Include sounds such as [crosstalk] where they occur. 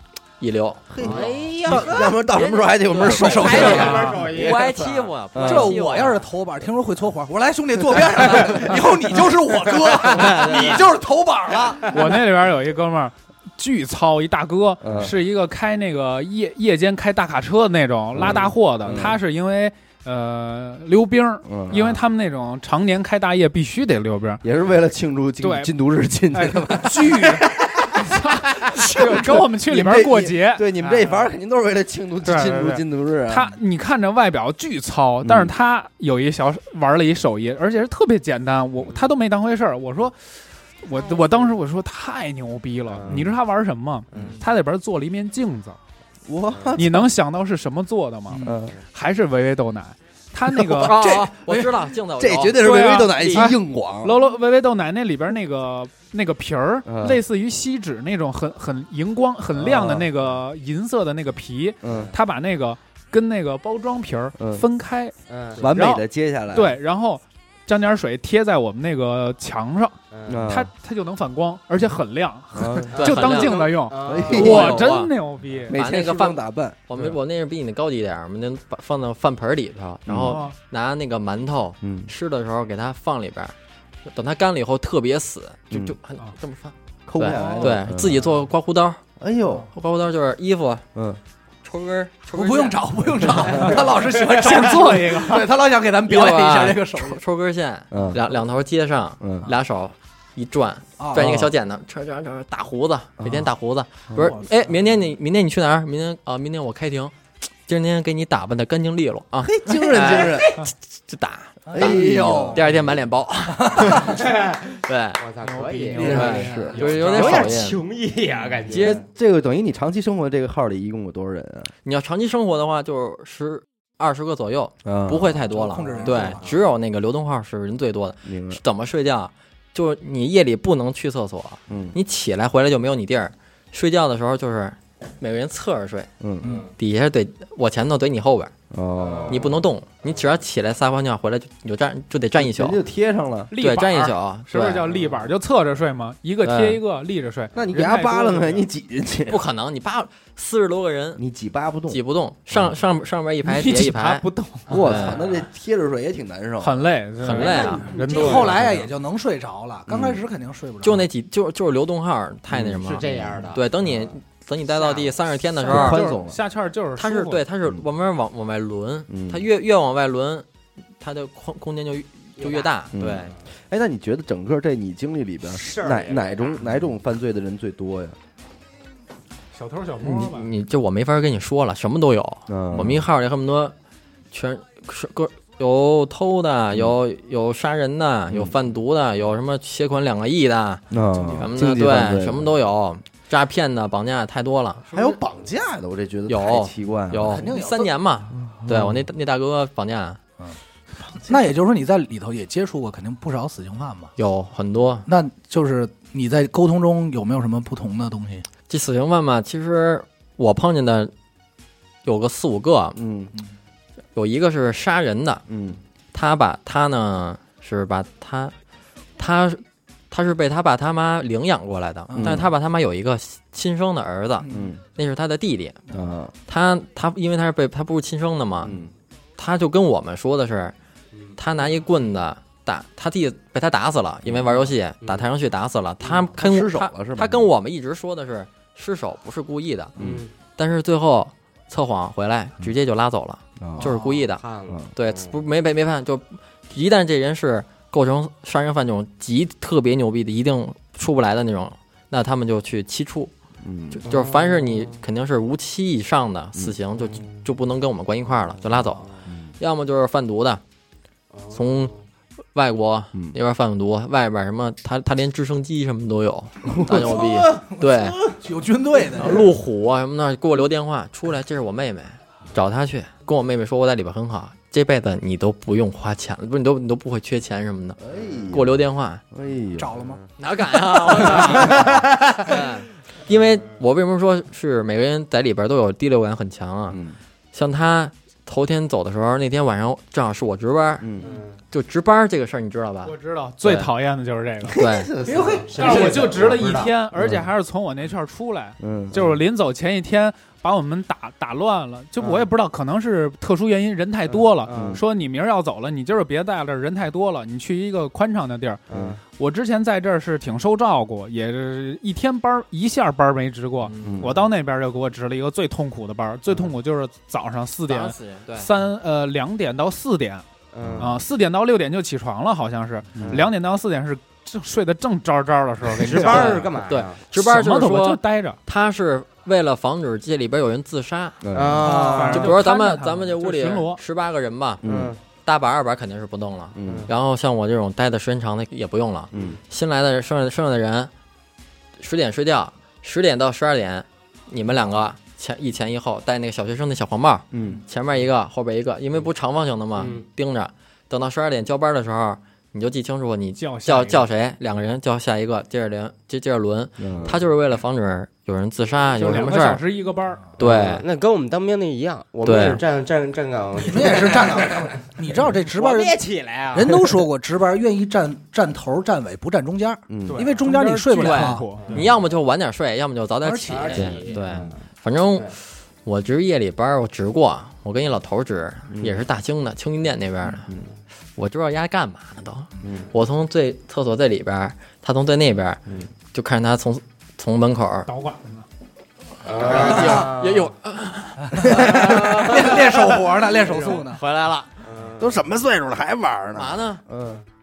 一流。哎呀，要不然到什么时候还得有门手艺还得有啊？门手艺不挨欺负啊！不挨欺负嗯这啊我要是头板，听说会搓火，我说来兄弟坐边上来，以后你就是我哥，你就是头板了。 [laughs] 我那里边有一哥们儿。巨糙一大哥，嗯是一个开那个夜夜间开大卡车的那种拉大货的。嗯他是因为呃溜冰儿，嗯，因为他们那种常年开大夜必须得溜冰儿也是为了庆祝禁对禁毒日哎进 [laughs] 去的。巨， [laughs] 就跟我们去里边过节。对，你们这一啊行肯定都是为了庆祝对对禁毒对禁毒日啊。他，你看着外表巨嗯糙，但是他有一小玩了一手艺，而且是特别简单，我他都没当回事儿。我说，我我当时我说太牛逼了，嗯你知道他玩什么吗？他在里边做了一面镜子，我你能想到是什么做的吗？嗯，哦还是维维豆奶，他那 [laughs] 个啊，啊我知道镜子，我这知道绝对是维对啊维豆奶一期哎硬广。喽喽维维豆奶那里边那个那个皮儿嗯，类似于锡纸那种很很荧光、很亮的那哦个银色的那个皮，嗯，他把那个跟那个包装皮儿嗯分开。嗯完美然的后接哎下来。对，然后沾点水贴在我们那个墙上，嗯，它它就能反光，而且很亮，嗯对就很当亮啊镜子用。哎我呦哇，真牛逼！每把天那个梳妆饭打扮，我们我那是比你那高级一点儿，我们那把放到饭盆里头，然后哇拿那个馒头嗯，吃的时候给它放里边儿，等它干了以后特别死，就嗯就很啊这么放。抠不下来的。对嗯自己做刮胡刀，哎呦，刮胡刀就是衣服嗯，抽根儿，抽根不用找，找，不用找，他老是喜欢找先做一个， [laughs] 对他老想给咱们表演一下这个手抽抽根线嗯，两两头接上，嗯俩手一转，啊转一个小剪子，这这这打胡子，哦每天打胡子。不是，哎，明天你明天你去哪儿？明天啊，明天我开庭，今天给你打扮的干净利落 [laughs] 啊，嘿，精神精神，就打。哎呦第二天满 [laughs] 脸包。 [laughs] 对，操，可以，厉害是就是有有点点手艺。情谊呀，感觉接这个等于你长期生活这个号里一共有多少人啊你要长期生活的话，就是十二十个左右，啊？不，会太多了嗯控制人。数啊对了，只有那个流动号是人最多的。明白，怎么睡觉？就是你夜里不能去厕所，嗯你起来回来就没有你地儿。睡觉的时候就是每个人侧着睡， [laughs] 嗯底下怼我前头怼你后边，哦，你不能动。你只要起来撒泡尿回来就你就站就得站一宿人，就贴上了。立对，板站一宿儿，，是不是对嗯叫立板儿？就侧着睡吗？一个贴一个，立着睡。那你给人它太多扒拉开，就你挤进去，不可能，你扒四十多个人你挤扒不动。挤不动，上上上边一排，嗯 [laughs] 你底下挤一爬排，不动，我操，那这贴着睡也挺难受。很累，很累啊。人这多。后来啊也就能睡着了，刚开始肯定睡不着。就那几就就是流动号太那什么是嗯了。这样的，嗯对，等你等你待到第三十天的时下候宽，就是松了下券就是它舒是服对，它是嗯慢慢往往外轮嗯，它越越往外轮，它的空空间就就越大。嗯对，哎，那你觉得整个这你经历里边，事儿哪也哪种哪种犯罪的人最多呀？嗯小偷小摸吧你。你就我没法跟你说了，什么都有。嗯，我们一号里恨不得全是各有偷嗯的，有有杀人的，有贩毒的，有什么携款两个亿的，什嗯么经的，济犯罪对，什么都有。诈骗的、绑架的太多了，还有绑架哎的，我这觉得有太奇怪了。有肯定有三年嘛。对嗯我那那大哥绑架那也就是说你在里头也接触过肯定不少死刑犯吧？有很多，那就是你在沟通中有没有什么不同的东西？这死刑犯嘛，其实我碰见的有个四五个，嗯有一个是杀人的，嗯他把他呢是把他他他是被他爸他妈领养过来的，嗯但是他爸他妈有一个亲生的儿子，嗯那是他的弟弟。啊他他因为他是被他不是亲生的嘛，嗯他就跟我们说的是，嗯他拿一棍子打他弟被他打死了，因为玩游戏打太阳穴打死嗯了。他跟嗯嗯他失手了他是吧他跟我们一直说的是失手不是故意的，嗯，但是最后测谎回来嗯直接就拉走了，啊嗯就是故意的。看了，对，嗯不是没被没判，就一旦这人是构成杀人犯这种极特别牛逼的，一定出不来的那种，那他们就去期处，嗯就就是凡是你肯定是无期以上的死刑，就就不能跟我们关一块儿了，就拉走。嗯要么就是贩毒的，从外国嗯那边贩毒，外边什么他他连直升机什么都有，大牛逼，对，有军队的，路虎啊什么的，给我留电话，出来，这是我妹妹，找她去，跟我妹妹说我在里边很好，这辈子你都不用花钱了，不是你都你都不会缺钱什么的，哎呀给我留电话，哎呀找了吗？哪敢啊！ [laughs] 我操对因为我为什么说是每个人在里边都有第六感很强啊？嗯像他头天走的时候，那天晚上正好是我值班，嗯，就值班这个事儿你知道吧？我知道，最讨厌的就是这个。对，但是我就值了一天，而嗯且还是从我那圈儿出来，嗯，就是临走前一天把我们打打乱了。就我也不知道，可能是特殊原因，人太多了。嗯说你明儿要走了，你今儿别在这儿，人太多了，你去一个宽敞的地儿。嗯我之前在这儿是挺受照顾，也是一天班儿一下班儿没值过。嗯我到那边就给我值了一个最痛苦的班儿，最痛苦就是早上四打点死人，对，三呃两点到四点嗯啊，四点到六点就起床了，好像是两点到四点是正睡得正招招的时候给你值叫班来是干嘛呀？对值班什就么是都不就说待着，他是为了防止街里边有人自杀，嗯啊反就正比如说咱看着他们们咱们这屋里就巡逻十八个人吧，嗯嗯大板二板肯定是不动了，嗯然后像我这种待的时间长的也不用了，嗯新来的剩下剩下的人，十点睡觉，十点到十二点，你们两个前一前一后戴那个小学生的小黄帽，嗯前面一个后边一个，因为不是长方形的嘛，嗯盯着，等到十二点交班的时候，你就记清楚你叫下叫一个叫谁，两个人叫下一个，接着轮接接着轮，嗯，他就是为了防止有人自杀，有什两么个事小儿，时一嗯个班儿，对，嗯那跟我们当兵那一样，我们对也是站站站岗，你们也是站岗，你知道这值班我们人也起来啊！人都说过，值班愿意站站头站尾，不站中间儿。嗯对因为中间你睡不了巨痛苦你要么就晚点睡，要么就早点起而，且对，嗯反正对我值夜里班儿，我值过，我跟一老头儿值，嗯也是大兴的青云店那边的，我知道丫干嘛呢都。嗯我从最厕所最里边儿，他从最那边儿，嗯就看着他从从门口儿导管呢，啊 [laughs] 也有练练手活呢，练手速呢。回来了，都什么岁数了还玩干嘛？呢？嗯，